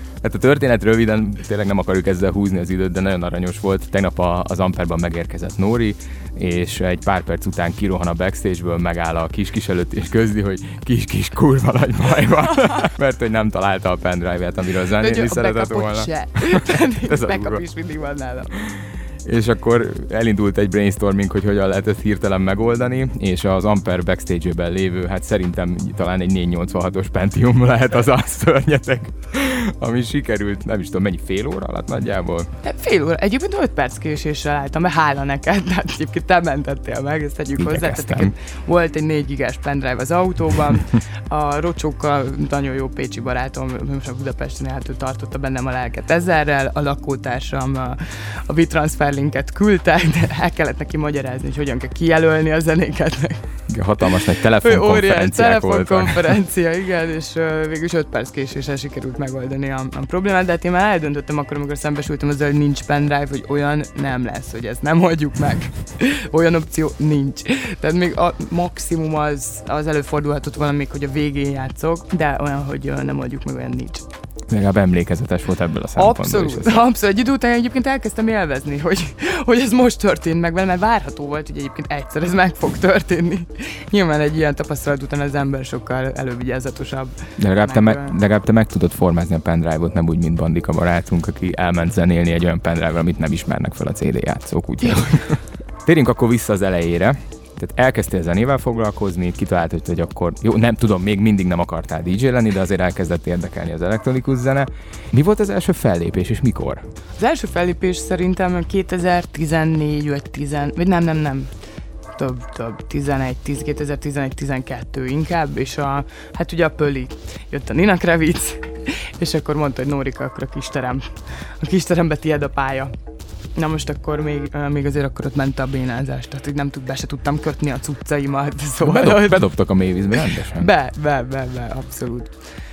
Itt. Hát a történet röviden, tényleg nem akarjuk ezzel húzni az időt, de nagyon aranyos volt. Tegnap a- az Amperban megérkezett Nóri, és egy pár perc után kirohan a backstage-ből, megáll a kis-kis előtt, és közli, hogy kis-kis kurva nagy baj van, mert hogy nem találta a pendrive-et, amiről zenélni szeretett volna. Se. Ez a Backup is mindig van nálam. És akkor elindult egy brainstorming, hogy hogyan lehet ezt hirtelen megoldani, és az Amper backstage-ben lévő, hát szerintem talán egy 486-os Pentium lehet az az szörnyetek, ami sikerült, nem is tudom, mennyi fél óra alatt nagyjából. Hát Fél óra. Egyébként 5 perc késéssel álltam, mert hála neked, tehát egyébként te mentettél meg, ezt tegyük hozzá. Tehát volt egy 4 gigás pendrive az autóban, a rocsókkal nagyon jó pécsi barátom, most a Budapesten hát ő tartotta bennem a lelket ezerrel, a lakótársam a, a linket küldte, de el kellett neki magyarázni, hogy hogyan kell kijelölni a zenéket. Igen, Hatalmas nagy voltak. telefonkonferencia, igen, és végülis 5 perc késéssel sikerült megoldani a, a problémát, de hát én már eldöntöttem akkor, amikor szembesültem azzal, hogy nincs pendrive, hogy olyan nem lesz, hogy ezt nem oldjuk meg. olyan opció nincs. Tehát még a maximum az, az előfordulhatott valami, hogy a végén játszok, de olyan, hogy nem oldjuk meg, olyan nincs. Legalább emlékezetes volt ebből a szempontból. Abszolút, is abszolút. Egy idő után egyébként elkezdtem élvezni, hogy, hogy ez most történt meg mert várható volt, hogy egyébként egyszer ez meg fog történni. Nyilván egy ilyen tapasztalat után az ember sokkal elővigyázatosabb. De legalább te, me, legalább te meg tudod formázni a pendrive-ot, nem úgy, mint Bandika barátunk, aki elment zenélni egy olyan pendrive amit nem ismernek fel a CD játszók, úgyhogy... Térjünk akkor vissza az elejére. Tehát elkezdtél zenével foglalkozni, kitaláltad, hogy akkor, jó, nem tudom, még mindig nem akartál DJ lenni, de azért elkezdett érdekelni az elektronikus zene. Mi volt az első fellépés, és mikor? Az első fellépés szerintem 2014 vagy 10, vagy nem, nem, nem. Több, több, 11, 10, 2011, 12 inkább, és a, hát ugye a Pöli, jött a Nina Krevic, és akkor mondta, hogy Nórika, akkor a kisterem, a kisterembe tiéd a pálya. Na most akkor még, még azért akkor ott ment a bénázás, tehát hogy nem tud, be se tudtam kötni a cuccaimat, szóval... Bedob, hogy- bedobtak a mévízbe rendesen. Be, be, be, be, abszolút.